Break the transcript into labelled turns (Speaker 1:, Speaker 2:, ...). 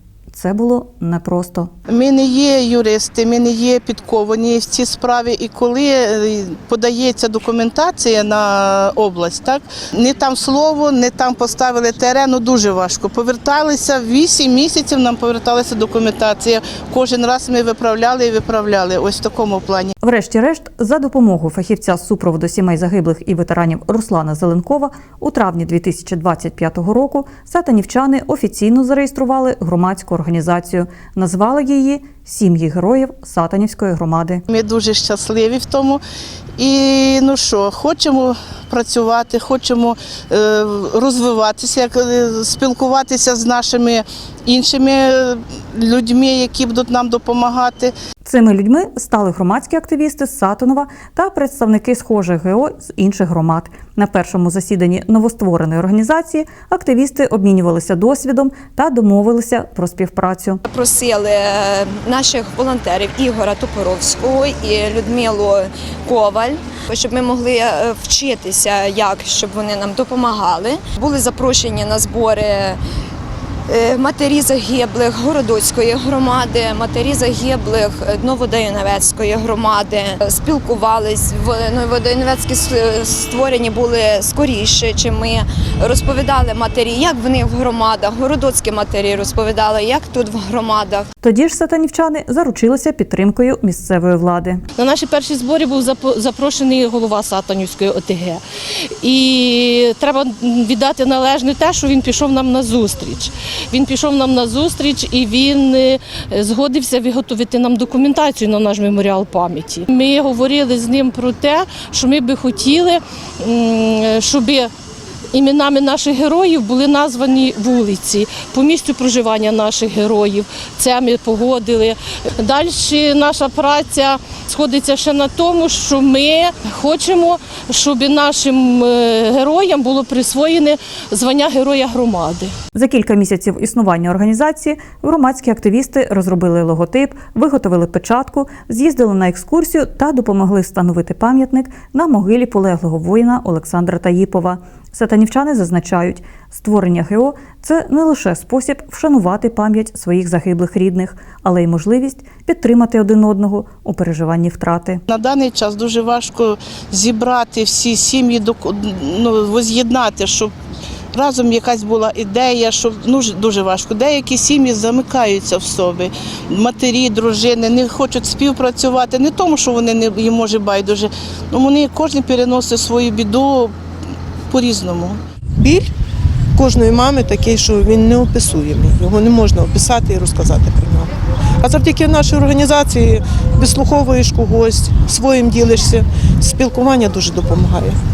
Speaker 1: Це було непросто.
Speaker 2: Ми не є юристи, ми не є підковані в ці справи. І коли е, подається документація на область, так не там слово, не там поставили терен, ну дуже важко. Поверталися вісім місяців. Нам поверталася документація. Кожен раз ми виправляли і виправляли. Ось в такому плані.
Speaker 1: Врешті-решт, за допомогою фахівця з супроводу сімей загиблих і ветеранів Руслана Зеленкова у травні 2025 року сатанівчани офіційно зареєстрували громадську організацію. Назвали її Сім'ї героїв Сатанівської громади.
Speaker 2: Ми дуже щасливі в тому. І ну що, хочемо працювати, хочемо е, розвиватися, як, е, спілкуватися з нашими іншими е, людьми, які будуть нам допомагати.
Speaker 1: Цими людьми стали громадські активісти з Сатанова та представники схожих ГО з інших громад. На першому засіданні новоствореної організації активісти обмінювалися досвідом та домовилися про співпрацю.
Speaker 3: Просили е, наших волонтерів Ігора Топоровського і Людмилу Коваль, щоб ми могли е, вчитися, як щоб вони нам допомагали. Були запрошені на збори. Е, Матері загиблих Городоцької громади, матері загиблих е, громади спілкувались. В Новодаєневецькі створені були скоріше, чим ми розповідали матері, як вони в громадах. Городоцькі матері розповідали, як тут в громадах.
Speaker 1: Тоді ж сатанівчани заручилися підтримкою місцевої влади.
Speaker 4: На наші перші зборі був запрошений голова Сатанівської ОТГ. І треба віддати належне те, що він пішов нам на зустріч. Він пішов нам на зустріч і він е, згодився виготовити нам документацію на наш меморіал пам'яті. Ми говорили з ним про те, що ми би хотіли, щоб Іменами наших героїв були названі вулиці по місцю проживання наших героїв. Це ми погодили. Далі наша праця сходиться ще на тому, що ми хочемо, щоб нашим е, героям було присвоєне звання Героя громади.
Speaker 1: За кілька місяців існування організації громадські активісти розробили логотип, виготовили печатку, з'їздили на екскурсію та допомогли встановити пам'ятник на могилі полеглого воїна Олександра Таїпова. Сатанівчани зазначають, створення ГО це не лише спосіб вшанувати пам'ять своїх загиблих рідних, але й можливість підтримати один одного у переживанні втрати.
Speaker 2: На даний час дуже важко зібрати всі сім'ї, ну, воз'єднати, щоб разом якась була ідея, щоб ну, дуже важко. Деякі сім'ї замикаються в собі. Матері, дружини не хочуть співпрацювати. Не тому, що вони не їм може байдуже. Ну, вони кожен переносить свою біду по-різному.
Speaker 5: біль кожної мами такий, що він неописуємий. Його не можна описати і розказати про нього. А завдяки нашій організації вислуховуєш когось, своїм ділишся. Спілкування дуже допомагає.